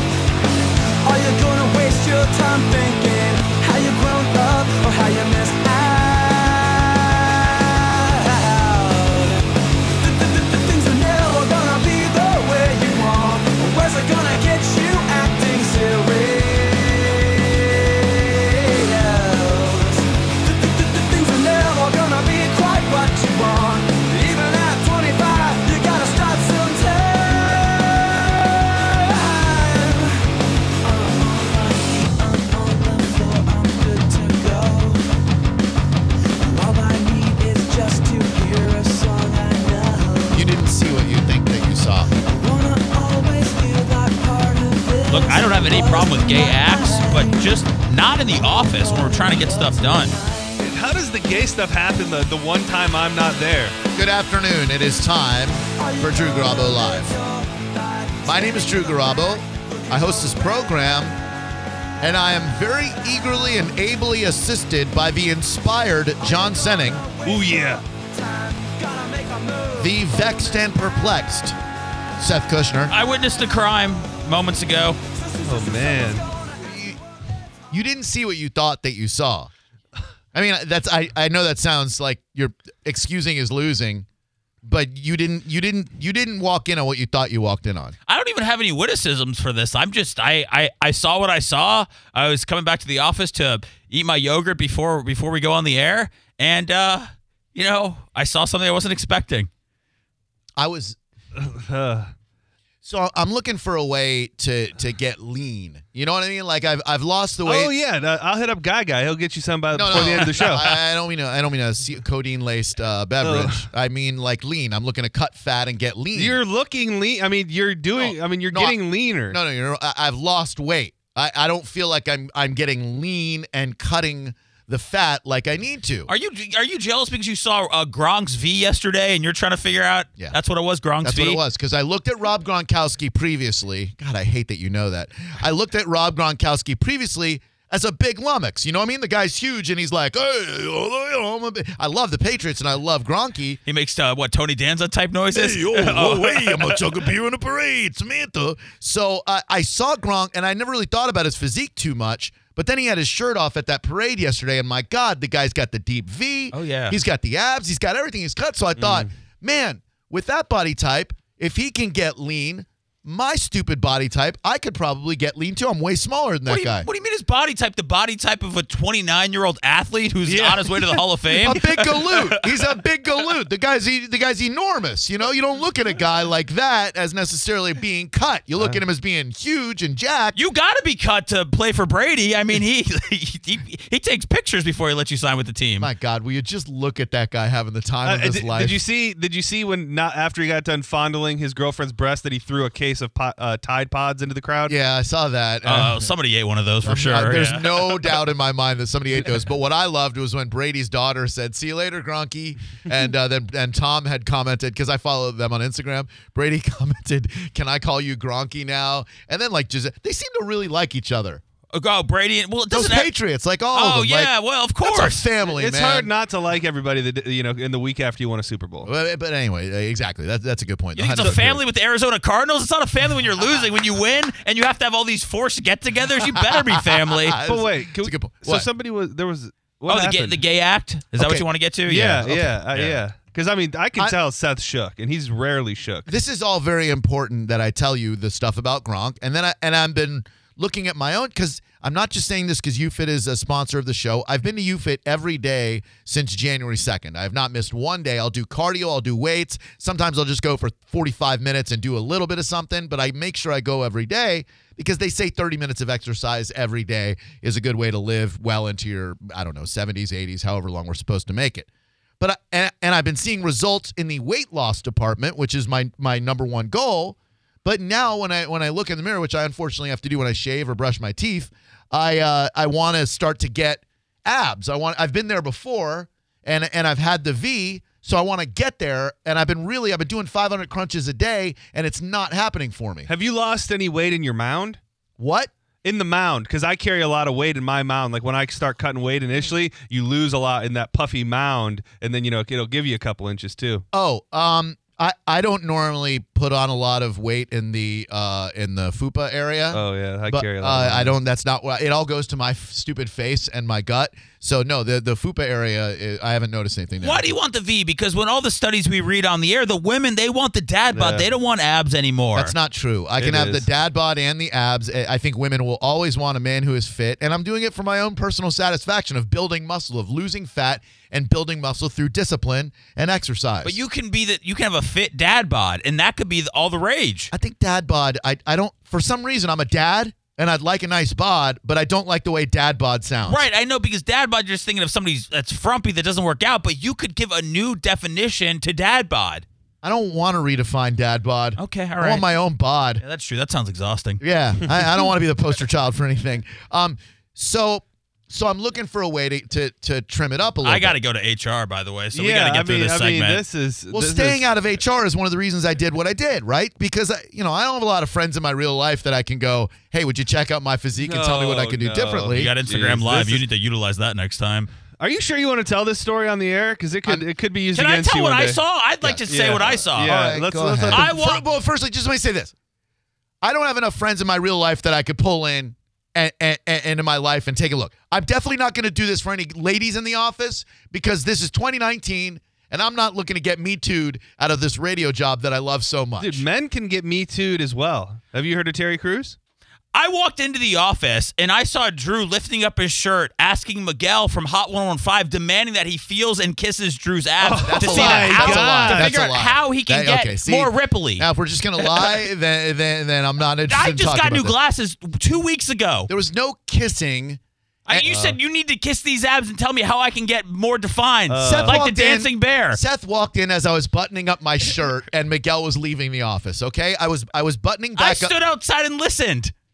I'm thinking how you grown up or how you missed out. Th- th- th- th- Things are never gonna be the way you want. Or where's it gonna get you acting serious? Th- th- th- th- Things are never gonna be quite what you want. Even at 25, you gotta start sometime. You didn't see what you think that you saw. Look, I don't have any problem with gay acts, but just not in the office when we're trying to get stuff done. How does the gay stuff happen the, the one time I'm not there? Good afternoon. It is time for Drew Garabo Live. My name is Drew Garabo. I host this program, and I am very eagerly and ably assisted by the inspired John Senning, Ooh, yeah. the vexed and perplexed Seth Kushner. I witnessed a crime moments ago. Oh, man. You didn't see what you thought that you saw. I mean, that's I, I know that sounds like you're excusing is losing, but you didn't you didn't you didn't walk in on what you thought you walked in on. I don't even have any witticisms for this. I'm just I, I I saw what I saw. I was coming back to the office to eat my yogurt before before we go on the air, and uh, you know I saw something I wasn't expecting. I was Uh, So I'm looking for a way to to get lean. You know what I mean? Like I've I've lost the weight. oh, yeah. no, I'll hit up Guy Guy. He'll get you some by, No, before no, the end of the show. I, I don't mean a, I don't mean a ce- codeine laced uh, beverage. I mean like lean. I'm looking to cut fat and get lean. You're looking lean. I mean, you're doing. No, I mean, you're no, getting leaner. no no. You're, I, I've lost weight. I, I don't feel like I'm I'm getting lean and cutting the fat like I need to. Are you are you jealous because you saw uh, Gronk's V yesterday and you're trying to figure out? Yeah. that's what it was. Gronk's That's V. what it was because I looked at Rob Gronkowski previously. God, I hate that you know that. I looked at Rob Gronkowski previously as a big lummox. You know what I mean? The guy's huge and he's like, hey, you know, I'm a big-" I love the Patriots and I love Gronky. He makes uh, what Tony Danza type noises. Oh. Hey, yo, whoa, hey, I'm a chunk of beer in a parade, Samantha. So I I saw Gronk, and I never really thought about his physique too much. But then he had his shirt off at that parade yesterday, and my God, the guy's got the deep V. Oh, yeah. Mm. he's got the abs, he's got everything. He's cut. So I thought, man, with that body type, if he can get lean, my stupid body type, I could probably get lean too. I'm way smaller than that What do, you, guy. what do you mean his body type? The body type of a 29 year old athlete who's Yeah. on his way to the Hall of Fame? a big galoot. He's a big galoot. The guy's he, the guy's enormous. You know, you don't look at a guy like that as necessarily being cut. You Uh. look at him as being huge and jacked. you got to be cut to play for Brady. I mean, he, he he takes pictures before he lets you sign with the team. My God, will you just look at that guy having the time Uh, of his did, life? did you see? Did you see when not after he got done fondling his girlfriend's breast that he threw a case of po- uh, Tide Pods into the crowd? yeah, I saw that. Uh, somebody ate one of those for sure. Uh, there's yeah. no doubt in my mind that somebody ate those. But what I loved was when Brady's daughter said, "See you later, Gronky," and uh, then and Tom had commented because I follow them on Instagram. Brady commented, "Can I call you Gronky now?" And then like just they seem to really like each other. oh, Brady. Well, it Those doesn't. have- Patriots, like all oh of them. yeah. like, well, of that's course. a family. it's man. hard not to like everybody that you know in the week after you won a Super Bowl. But, but anyway, uh, exactly. That, that's a good point. you think it's a 100%. family with the Arizona Cardinals? It's not a family when you're losing. When you win and you have to have all these forced get-togethers, you better be family. Ah, But it's- wait, can it's a we- good point. so What? somebody was there was what oh, the gay, happened? the gay act. Is that what Okay. you want to get to? yeah, yeah, Okay. uh, Yeah. yeah. Because I mean, I can I- tell Seth shook, and he's rarely shook. this is all very important that I tell you the stuff about Gronk, and then I and I've been looking at my own because I'm not just saying this because UFit is a sponsor of the show. I've been to UFit every day since January 2nd. I have not missed one day. I'll do cardio, I'll do weights. Sometimes I'll just go for 45 minutes and do a little bit of something, but I make sure I go every day because they say 30 minutes of exercise every day is a good way to live well into your I don't know 70s, 80s, however long we're supposed to make it. But I, and, and I've been seeing results in the weight loss department, which is my my number one goal. But now when I when I look in the mirror, which I unfortunately have to do when I shave or brush my teeth, I uh, I want to start to get abs. I want I've been there before, and and I've had the V, so I want to get there. And I've been really I've been doing 500 crunches a day, and it's not happening for me. Have you lost any weight in your mound? What? in the mound because I carry a lot of weight in my mound. Like when I start cutting weight initially, you lose a lot in that puffy mound, and then you know it'll give you a couple inches too. Oh, um, I I don't normally put on a lot of weight in the uh, in the fupa area. Oh yeah, I but, carry a uh, lot. of I that. don't. That's not what. It all goes to my f- stupid face and my gut. So no, the the fupa area. i I haven't noticed anything. There. Why do you want the V? Because when all the studies we read on the air, the women they want the dad bod. Yeah. They don't want abs anymore. That's not true. I can It have is. the dad bod and the abs. I I think women will always want a man who is fit, and I'm doing it for my own personal satisfaction of building muscle, of losing fat, and building muscle through discipline and exercise. But you can be that. You can have a fit dad bod, and that could be the, all the rage. I think dad bod. I I don't. For some reason, I'm a dad, and I'd like a nice bod, but I don't like the way dad bod sounds. Right, I know because dad bod. You're just thinking of somebody that's frumpy that doesn't work out. But you could give a new definition to dad bod. I don't want to redefine dad bod. Okay, all I right. want my own bod. Yeah, that's true. That sounds exhausting. Yeah, I, I don't want to be the poster child for anything. Um, so, so I'm looking for a way to to, to trim it up a little. I got to bit. go to HR by the way, so we yeah, got to get I through mean, this I segment. mean, this is Well, this staying is, out of HR is one of the reasons I did what I did, right? Because I, you know, I don't have a lot of friends in my real life that I can go, "Hey, would you check out my physique and tell me what I No, can do no. differently?" you got Instagram Jeez, Live. this You is- need to utilize that next time. Are you sure you want to tell this story on the air? Because it could it could be used Can I against tell you what one I day. saw? I'd like to say Yeah. what I saw. Yeah. All right, let's- go let's ahead. let them- I want- Fir- well, firstly, just let me say this: I don't have enough friends in my real life that I could pull in and, and, and into my life and take a look. I'm definitely not going to do this for any ladies in the office because this is 2019, and I'm not looking to get me too'd out of this radio job that I love so much. Dude, men can get me too'd as well. Have you heard of Terry Crews? I walked into the office and I saw Drew lifting up his shirt, asking Miguel from Hot 115, demanding that he feels and kisses Drew's abs Oh, That's to, a see lie. how, That's a lie. to That's figure a out lie. how he That- can get okay, see? more Ripley. now, if we're just going to lie, then, then then I'm not interested. I in just talking got about new this. glasses two weeks ago. There was no kissing. I, you said you need to kiss these abs and tell me how I can get more defined, Uh, Seth like the walked in- dancing bear. Seth walked in as I was buttoning up my shirt, and Miguel was leaving the office. Okay, I was I was buttoning I back up. stood outside and listened.